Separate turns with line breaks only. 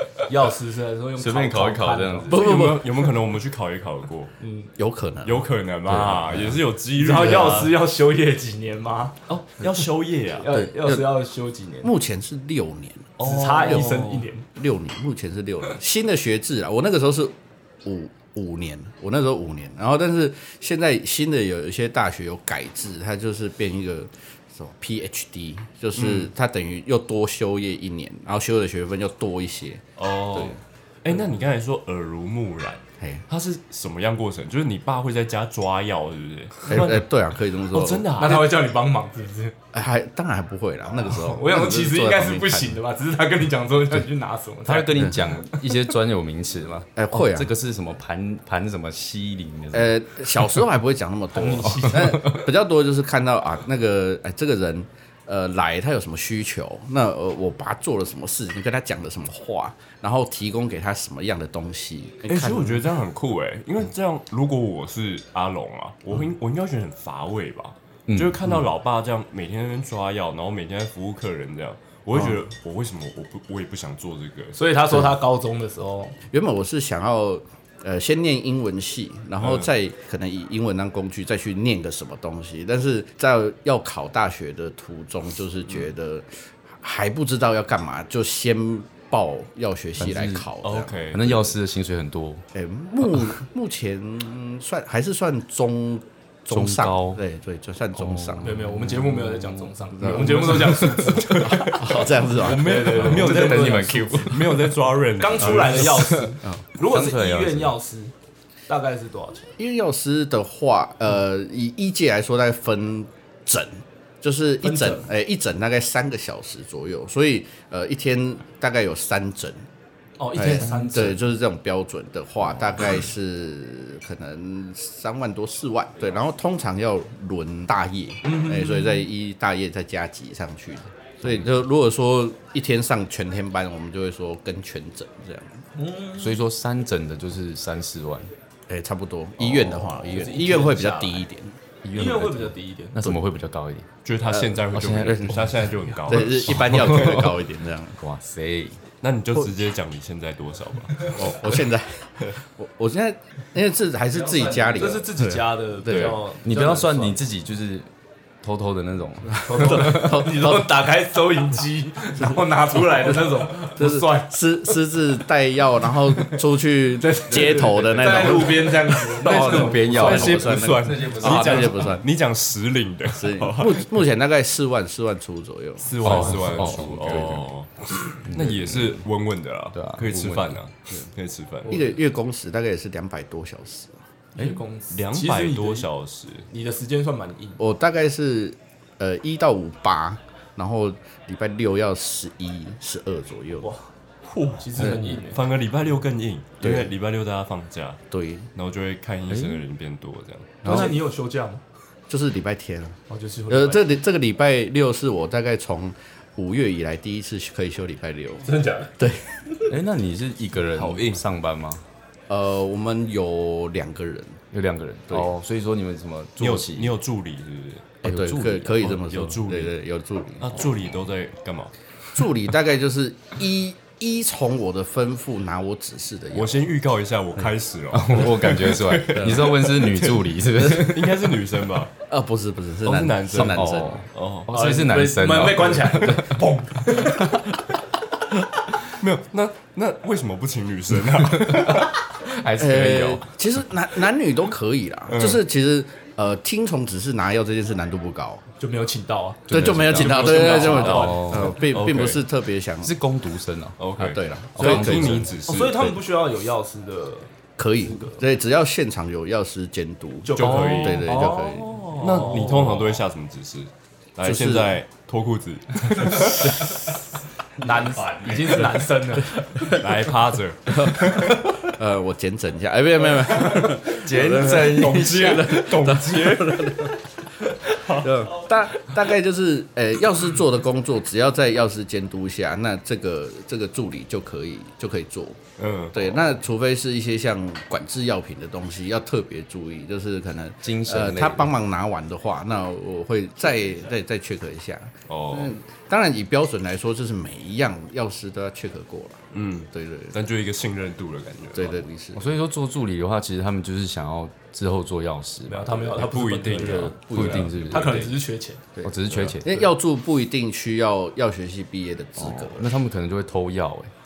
药师是在说用
随便考一考
看的
这样子
不不不，有没有可能我们去考也考过？
有可能。
有可能嘛，也是有几率的
然
啊。
后药师要修业几年吗？
哦，要休业啊，
要
对
药师要修几年？
目前是六年，
只差一生一年，
六年，目前是六年。新的学制啊，我那个时候是五五年，我那时候五年，然后但是现在新的有一些大学有改制，它就是变一个什么 PhD，就是
嗯
它等于又多修业一年，然后修的学分又多一些。
哦，哎，那你刚才说耳濡目染，
嘿，
它是什么样过程？就是你爸会在家抓药，对不对？
哎、哎对啊，可以这么说。
哦，真的
那
啊，
他会叫你帮忙是不是？
哎还当然还不会啦，那个时 候。
我想说
那个时
其
候
实应该是不行的
坐在旁边看。
吧，只是他跟你讲说要你去拿什么，
他会
才
跟你讲一些专有名词吗？
哎会啊
哦这个是什么盘盘什么西林的？
呃，小时候还不会讲那么 多，但比较多就是看到啊，那个哎，这个人呃来他有什么需求，那呃我把他做了什么事情，跟他讲了什么话，然后提供给他什么样的东西。
哎、其实我觉得这样很酷哎、因为这样如果我是阿龙啊，我会、我应该觉得很乏味吧，就是看到老爸这样每天在那边抓药，然后每天在服务客人这样，我会觉得我为什么我不我也不想做这个，
所以他说他高中的时候，
原本我是想要呃先念英文系，然后再可能以英文当工具再去念个什么东西，但是在要考大学的途中，就是觉得还不知道要干嘛，就先报药学系来考这样。
哦 OK，
反正药师的薪水很多，
哎、目目前算还是算中中上，
中高
对对，就算中上。
没有没有，我们节目没有在讲中上，我们节目都讲数字，
哦，这样子
我
啊，
没有没有
我
在
在等你们 Q。
没有在抓人，啊
刚出来的药师，如果是
刚出来
医
的药师
院药师，大概是多少钱？
因为药师的话，呃，以医界来说，大概分诊，就是一
分诊
诊，哎、一诊大概三个小时左右，所以呃，一天大概有三诊。
哦，一
哎
天三
对，
次，
就是这种标准的话，大概是可能三万多四万，对，然后通常要轮大夜，
嗯
哎，所以在一大夜再加级上去的，所以就如果说一天上全天班，我们就会说跟全诊这样，
所以说三整的就是三四万，
哎，差不多。医院的话，医
哦就是
院
一
医院会比
下
较
来
低一点，
医
医院会比较低一点。
那怎么会比较高一点？
就是他现在会就
呃我现在
他现在就很高。
对，
哦
是一般要求会高一点这样。
哇塞，
那你就直接讲你现在多少吧。
我哦我现在，我我现在因为这还是自己家里的，
这是自己家的，哦
对
比较
你不要算你，自己就是偷偷的那种，
你说打开收银机， 然后拿出来的那种，不
就是
算。
私私自带药，然后出 去街头的那
在
种
路。边这样子，
到路边要
那
那
些
些
不
不
算
算，
那些不算
啊，这
你讲
些不算。
你讲实领的，
是目目前大概四万四万出左右，
四万
哦
四万
哦
出
对对
哦，那也是稳稳的啦，
对啊
可以吃
稳稳
饭啊，可以吃饭。
一个月工时大概也是两百多小时。
哎，公司
两
其实
百
你的
多小时，
你的时间算蛮硬，
我大概是呃一到五八，然后礼拜六要十一十二左右
哇。其实很硬欸。
反而礼拜六更硬，因
对
为礼拜六大家放假，
对，
然后就会看医生的人变多，这样。
然后
那你有休假吗？
就是礼拜天。
哦，就是
呃，这里这个礼拜六是我大概从五月以来第一次可以休礼拜六。
真的假的？
哎，那你是一个
好硬
人上班吗？
呃，我们有两个人，
有两个人，
对
哦，所以说你们什么
你有
作息？
你有助理是不是？
哦，对，
助
可
理
可以这么
哦
说，
有助理
对对，有助理。
那助理都在干嘛？
助理大概就是 依依从我的吩咐拿我指示的
我
样子。
先预告一下，我开始 了，
我我感觉出来，你是要问是女助理是不是？
应该是女生吧？
呃，不是不是，是
哦是
男
男
是
生
男生
哦。
哦，
哦，所以是男生
门
哦
被关起来，砰！
没有，那那为什么不请女生 啊？
还是可以哦
呃
有，
其实男男女都可以啦，就是其实呃，听从指示拿药这件事难度不高，
就没有请到啊。
对，就没有请到，
就
对
没有
对对，
请到
就没有请到
哦
呃，并
OK
并不是特别想
是攻读生哦。
啊
OK，，
对了，
所以
可以
听你指示，
哦所以他们不需要有药师 的
可以，对，只要现场有药师监督
就
就可以
对对就可以。
以
那你通常都会下什么指示？来，
就是
现在脱裤 子，
男 已经是男生了，
来 趴着，
呃，我检整一下，哎，没有没有没有，
简整董洁
啊
的董洁，
对大大概就是，呃，药师做的工作，只要在药师监督下，那这个这个助理就可以就可以做。
嗯，
对，那除非是一些像管制药品的东西，要特别注意，就是可能
精神
呃，
类的
他帮忙拿完的话，那我会再再再 check 一下。
哦，
当然，以标准来说，就是每一样药师都要 check 过了。
嗯，
对对对
但就一个信任度的感觉，
对，对，律师
哦 所以说做助理的话，其实他们就是想要之后做药师
没
吧，
有他没有，他
不一定
是本科的，
不一定啊是不是？
他可能只是缺钱。
我只是缺钱，
因为药助不一定需要药学系毕业的资格
哦。那他们可能就会偷药哎。